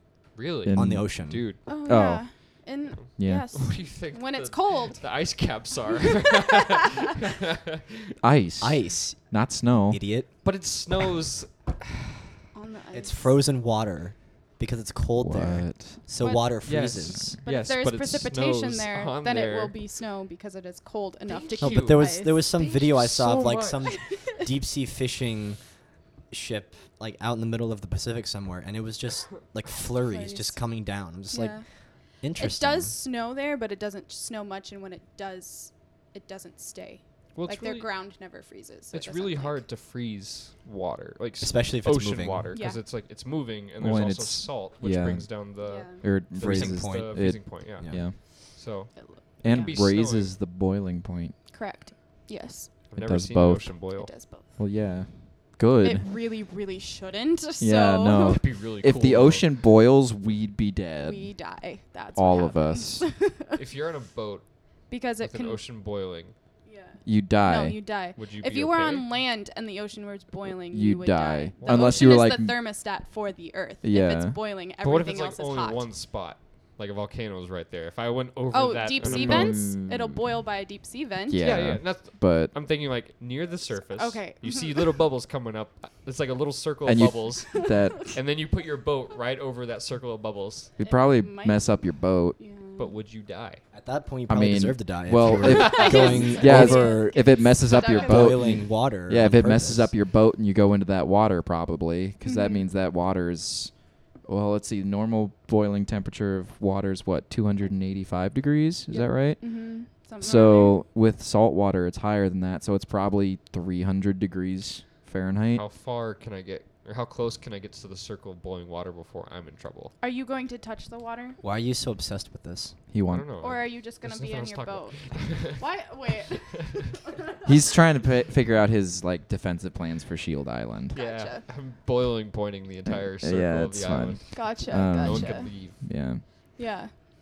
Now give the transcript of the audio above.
Really? In- on the ocean. Dude, Oh, Oh. yeah. And Yeah. yes. what do you think? When the, it's cold. The ice caps are. Ice. Ice, Not snow. idiot. but it snows. On the ice. It's frozen water because it's cold there. What? So But- water Yes. freezes. But Yes, if there's but it precipitation snows there, on then it there. will be snow because it is cold enough Thank to No, keep but there was there was some Thank video you I saw so of like much. some deep sea fishing ship like out in the middle of the Pacific somewhere, and it was just like flurries Flurries. just coming down. I'm just like Yeah. It interesting. does snow there, but it doesn't snow much, and when it does, it doesn't stay. Well, like it's really, their ground never freezes. so it it's doesn't, really like- hard to freeze water, like s- Especially if it's ocean moving. water, because Yeah. it's like it's moving, and there's When also it's- salt, which yeah. brings down the Yeah. Or it the freezing Freezing raises point. The It- Uh, freezing point, yeah. Yeah. Yeah. So It lo- And Be raises snowing. the boiling point. Correct. Yes, I've It never does seen both. an ocean boil. it does both. Well, yeah. Good. It really, really shouldn't. Yeah, so no. That'd be really if cool, the though. ocean boils, we'd be dead. we die. That's what All of happens. if you're on a boat because it with can. an ocean boiling, Yeah. you die. No, you die. would you? if be you were okay? on land and the ocean was boiling, you, You'd would die. die. The Unless ocean you were is like- the thermostat for the earth. If Yeah. it's boiling, everything but what if it's like else is only hot. one spot, like a volcano is right there? If I went over oh, that, deep on a sea boat- vent? vents? Mm. It'll boil by a deep sea vent. Yeah. Yeah, yeah. and that's, But I'm thinking like near the surface. Okay. You see little bubbles coming up. It's like a little circle And you- of bubbles, that and then you put your boat right over that circle of bubbles. would It probably might- mess up your boat. Yeah. But would you die? At that point, you I probably mean, deserve to die. well, if you were if- going yeah, it's- over If it messes up your Stuck in the boat, boiling water. yeah. on If it messes purpose. up your boat and you go into that water, probably because that Mhm. means that water is, well, let's see. Normal boiling temperature of water is what 285 degrees. Is Yep. that right? Mm-hmm. Something So with salt water, it's higher than that. So it's probably 300 degrees Fahrenheit. How far can I get, or how close can I get to the circle of boiling water before I'm in trouble? Are you going to touch the water, Why are you so obsessed with this? He I won. don't know. or are you just gonna There's be nothing in else your to talk boat? about. Why? Wait. He's trying to pi figure out his like defensive plans for Shield Island. yeah, Gotcha. I'm boiling, pointing the entire circle yeah, of it's the fine. island. Gotcha. Um, No one gotcha. could leave. Yeah. Yeah.